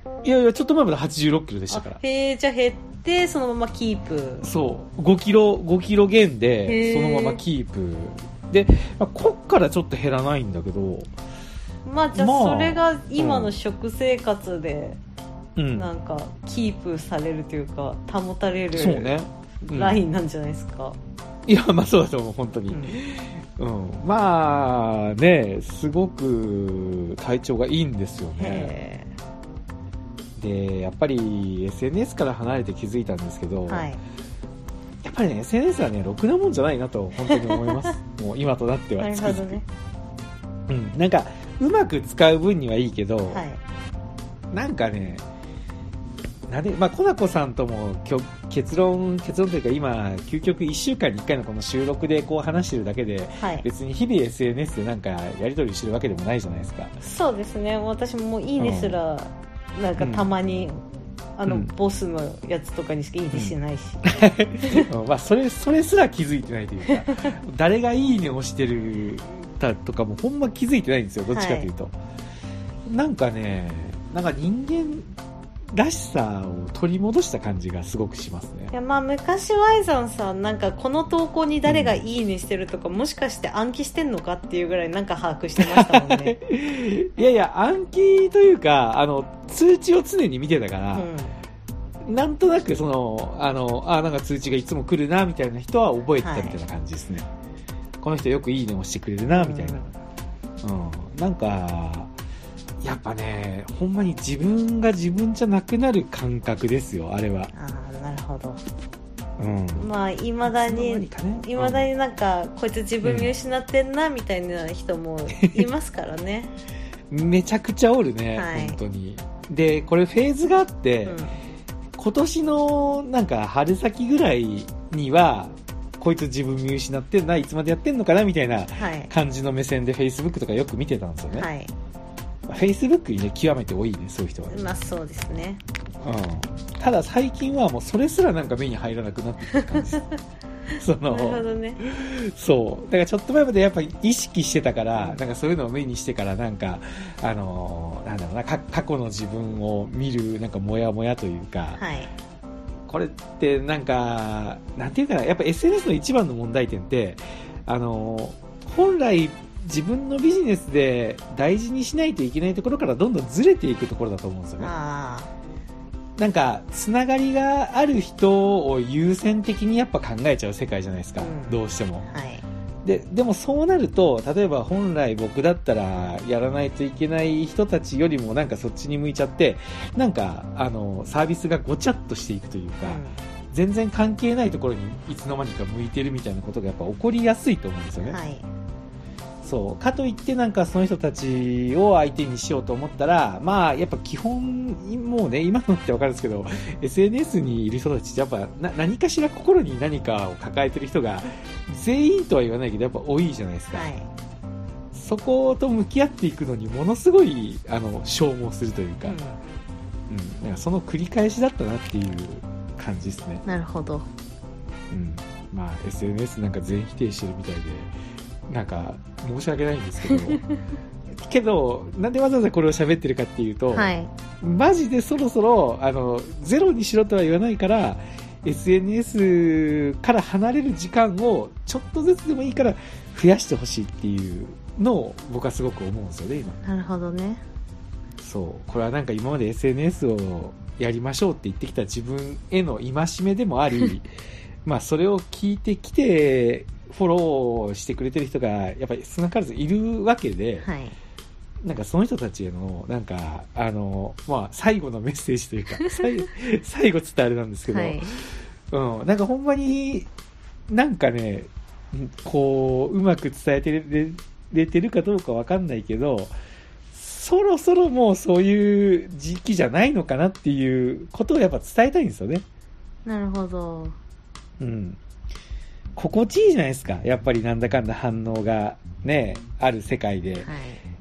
い、やいや、ちょっと前まで86キロでしたかあら。へえじゃあ減ってそのままキープそう、5キロ、5キロ減へーで、そのままキープ。で、まあ、こっからちょっと減らないんだけど、まあじゃあまあそれが今の食生活でうん。なんかキープされるというか保たれそうるね。うんラインなんじゃないですか、いや、まあそうだと思う、本当うに。んうん、まあね、すごく体調がいいんですよね。へで、やっぱり SNS から離れて気づいたんですけど、えはいやっぱりね、SNS はね、ろくなもんじゃないなと本当に思い ます。もう今となってはなるつくほづくどね うん、なんか、うまく使う分にはいいけど、はいなんかね、なんで、まあ、コナコさんともきょ結論、結論というか今、究極1週間に1回のこの収録でこう話してるだけで、はい別に日々 SNS でなんかやり取りしてるわけでもないじゃないですか。そうですね私ももう「いいね」すらなんかたまに、あのうんボスのやつとかにしか「いいね」しないし、うんまあ、それそれすら気づいてないと いうか誰が「いいね」をしてるたとかもほんま気づいてないんですよどっちかというと、なんかねなんか人間らしさを取り戻した感じがすごくしますねいやまあ昔 Y さんさなんかこの投稿に誰が「いいね」してるとか、もしかして暗記してんのかっていうぐらいなんか把握してましたもんね、 いやいや暗記というかあの通知を常に見てたから、うなんとなくそのあのあなんか通知がいつも来るなみたいな人は覚えてたみたいな感じですね、この人よく「いいね」をしてくれるなみたいな、うん、なんか、やっぱね、ほんまに自分が自分じゃなくなる感覚ですよ、あれは。ん、ああなるほどうん。まあいまだいにつの間にかねいまだになんかこいつ自分見失ってんなみたいな人もいますからね、うんめちゃくちゃおるね、はい本当に。で、これフェーズがあって、うん、今年のなんか春先ぐらいには、こいつ自分見失ってんな、いつまでやってんのかな、みたいなはい感じの目線で Facebook とかよく見てたんですよね。はい Facebook にね、極めて多いね、そういう人はね。まあそうですねうんただ最近はもうそれすらなんか目に入らなくなってきた 感じですそなるほのどねそうだからちょっと前までやっぱり意識してたから、うんなんかそういうのを目にしてからなんかあのーなんだろうなか過去の自分を見るなんかモヤモヤというか、はいこれってなんかなんていうかなやっぱ SNS の一番の問題点ってあのー本来自分のビジネスで大事にしないといけないところからどんどんずれていくところだと思うんですよね。あなんか、つながりがある人を優先的にやっぱ考えちゃう世界じゃないですか。うんどうしてもあ。はいで、でもそうなると、例えば本来僕だったらやらないといけない人たちよりもなんかそっちに向いちゃって、なんか、あの、サービスがごちゃっとしていくというか、全然関係ないところにいつの間にか向いてるみたいなことがやっぱ起こりやすいと思うんですようね。ん、はいそうかといってなんかその人たちを相手にしようと思ったらまあやっぱ基本もうね今のってわかるんですけど SNS にいる人たちってやっぱな何かしら心に何かを抱えてる人が全員とは言わないけどやっぱ多いじゃないですか、はいそこと向き合っていくのにものすごいあの消耗するというか,、ううんん、なんかその繰り返しだったなっていう感じですね、なるほどうん、まあ SNS なんか全否定してるみたいでなんか申し訳ないんですけど けどなんでわざわざこれを喋ってるかっていうと、はいマジでそろそろあのゼロにしろとは言わないから SNS から離れる時間をちょっとずつでもいいから増やしてほしいっていうのを僕はすごく思うんですよね今なるほどねそうこれはなんか今まで SNS をやりましょうって言ってきた自分への戒めでもあ りまあそれを聞いてきてフォローしてくれてる人がやっぱり少なからずいるわけで、はいなんかその人たちへのなんかあの、まあ、最後のメッセージというか最 最後っつったらあれなんですけど、はいうん、なんかほんまになんかねこううまく伝えてれれてるかどうかわかんないけどそろそろもうそういう時期じゃないのかなっていうことをやっぱ伝えたいんですよね。なるほどうん心地いいじゃないですか。やっぱりなんだかんだ反応がね、ある世界で。はい